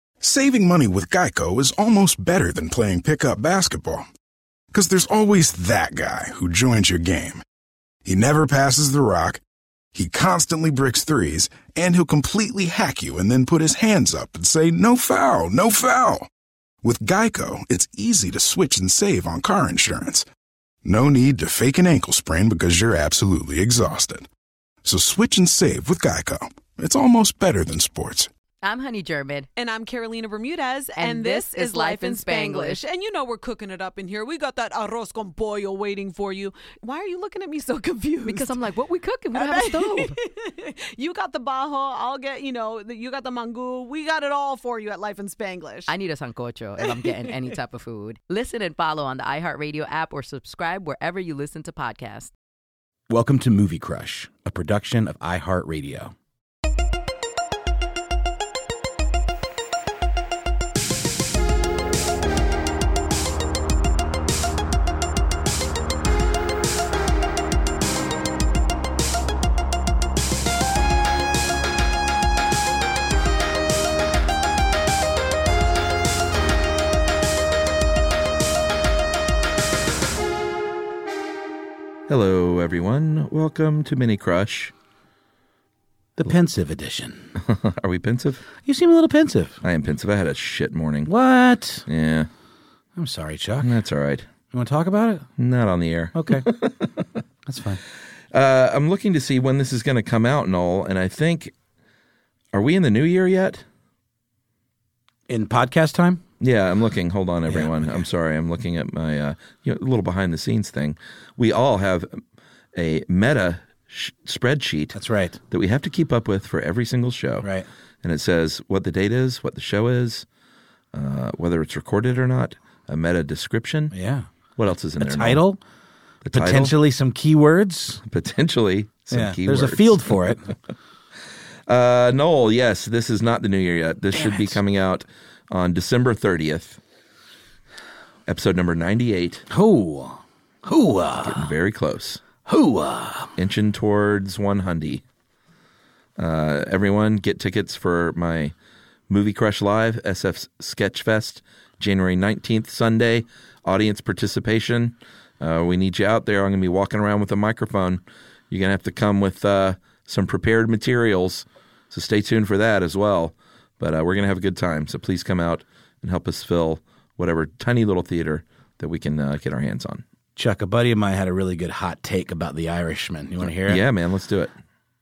saving money with Geico is almost better than playing pickup basketball. Because there's always that guy who joins your game. He never passes the rock, he constantly bricks threes, and he'll completely hack you and then put his hands up and say, No foul, no foul. With Geico, it's easy to switch and save on car insurance. No need to fake an ankle sprain because you're absolutely exhausted. So switch and save with Geico. It's almost better than sports. I'm Honey German. And I'm Carolina Bermudez. And this is Life in Spanglish. And you know we're cooking it up in here. We got that arroz con pollo waiting for you. Why are you looking at me so confused? Because I'm like, what we cooking? We don't have a stove. you got the bajo. I'll get, you know, the- you got the mango. We got it all for you at Life in Spanglish. I need a sancocho if I'm getting any type of food. Listen and follow on the iHeartRadio app or subscribe wherever you listen to podcasts. Welcome to Movie Crush, a production of iHeartRadio. Hello, everyone. Welcome to Mini Crush. The pensive edition. Are we pensive? You seem a little pensive. I am pensive. I had a shit morning. What? Yeah, I'm sorry, Chuck. You that's all right. want to talk about it? Not on the air. Okay. That's fine. Uh, I'm looking to see when this is going to come out and all, and I think, are we in the new year yet? In podcast time? Yeah, I'm looking. Hold on, everyone. I'm sorry. I'm looking at my uh, you know, little behind the scenes thing. We all have a meta sh- spreadsheet. That's right. that we have to keep up with for every single show. Right. And it says what the date is, what the show is, uh, whether it's recorded or not, a meta description. Yeah. What else is in The there? title, Noel? The title? potentially some keywords. Potentially some yeah. keywords. There's a field for it. Uh, Noel, yes, this is not the new year yet. This should be coming out on December 30th, episode number 98. Who? Hooah. Very close. Hooah. inching towards 100. Uh, everyone, get tickets for my Movie Crush Live SF Sketchfest, January 19th, Sunday. Audience participation. Uh, we need you out there. I'm going to be walking around with a microphone. You're going to have to come with uh, some prepared materials. So stay tuned for that as well. But uh, we're going to have a good time. So please come out and help us fill whatever tiny little theater that we can uh, get our hands on. Chuck, a buddy of mine had a really good hot take about the Irishman. You want to hear it? Yeah, man, let's do it.